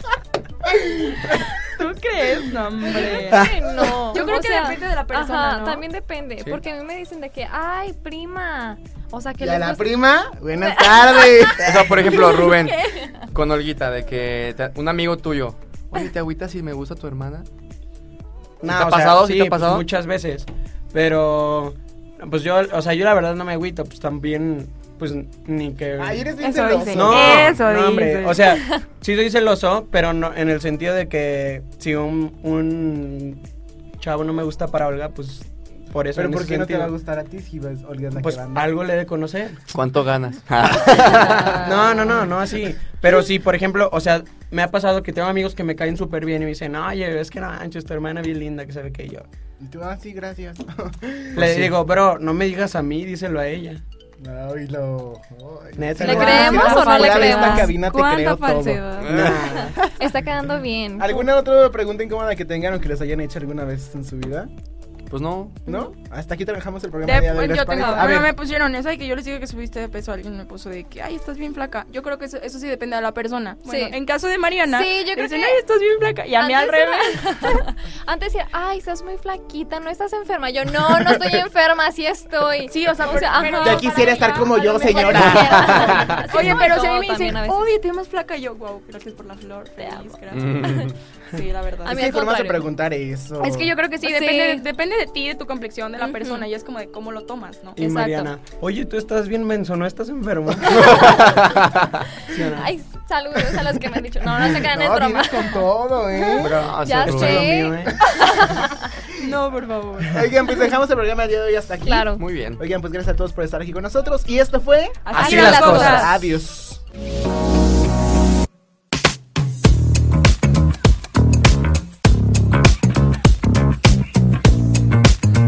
¿Tú crees? No, hombre. Ay, no. Yo creo O que sea, depende de la persona, Ajá, ¿no? también depende. Porque a mí me dicen de que, ay, prima. O sea, que ¿Y a les la gusta- prima? Buenas tardes. O sea, por ejemplo, Rubén, con Olguita, de que te- un amigo tuyo. Oye, ¿te agüitas si me gusta tu hermana? No, ¿Sí te ha pasado? ¿Sí sí, te ha pues, pasado? muchas veces. Pero, pues yo, o sea, yo la verdad no me agüito, pues también, pues ni que... Ay, Ah, eres bien Eso celoso. dice. No, Eso no, hombre. dice. O sea, sí soy celoso, pero no en el sentido de que si un, un chavo no me gusta para Olga, pues por eso. Pero en ¿por ese qué no te va a sentido. gustar a ti si vas Olga es la Pues que va a- algo le he de conocer. ¿Cuánto ganas? Ah, No, no, no, no así. Pero sí, por ejemplo, o sea, me ha pasado que tengo amigos que me caen súper bien y me dicen, oye, es que no, manches, tu hermana es bien linda que sabe que yo. Y tú, ah, sí, gracias. le Pues sí. digo, bro, no me digas a mí, díselo a ella. Ay, lo. ay. Neta, ¿Le no. creemos Si o no le fuera de creemos? esta cabina te ¿Cuánta creo todo. falsedad? Ah. Está quedando bien. ¿Alguna otra pregunta incómoda que tengan o que les hayan hecho alguna vez en su vida? Pues no. ¿No? Hasta aquí trabajamos el programa de, hoy, ¿les Después pues, yo parece? tengo, A bueno, me ver, pusieron esa y que yo les digo que subiste de peso, alguien me puso de que, ay, estás bien flaca. Yo creo que eso, eso sí depende de la persona. Bueno, Sí. en caso de Mariana, Sí, yo le creo dicen, que- ay, estás bien flaca. Y a mí al Antes era- revés. Antes era, ay, estás muy flaquita, no estás enferma. Yo, no, no estoy enferma, sí estoy. Sí, o sea, pero- pero ajá. yo Ya quisiera estar como yo, señora. Sí, Oye, no, pero si a todo mí me también dicen, a veces. oye, te más flaca, yo, wow, gracias por la flor. Te feliz, amo. Mm. gracias. sí, la verdad. es A mí que hay al formas de contrario. preguntar eso. Es que yo creo que sí, Sí. Depende, de, depende de ti, de tu complexión, de la Ujú. persona, y es como de cómo lo tomas, ¿no? Y Exacto. Mariana, oye, tú estás bien menso, no estás enfermo. ¿Sí o no? Ay, saludos a los que me han dicho. No, no se crean, No, es broma. vienes con todo, ¿eh? Brazos, Ya Eso Rubén. es lo sé. mío, ¿eh? No, por favor. Oigan, pues dejamos el programa de hoy hasta aquí. Claro. Muy bien. Oigan, pues gracias a todos por estar aquí con nosotros. Y esto fue. Así, eran las las cosas. cosas. Adiós.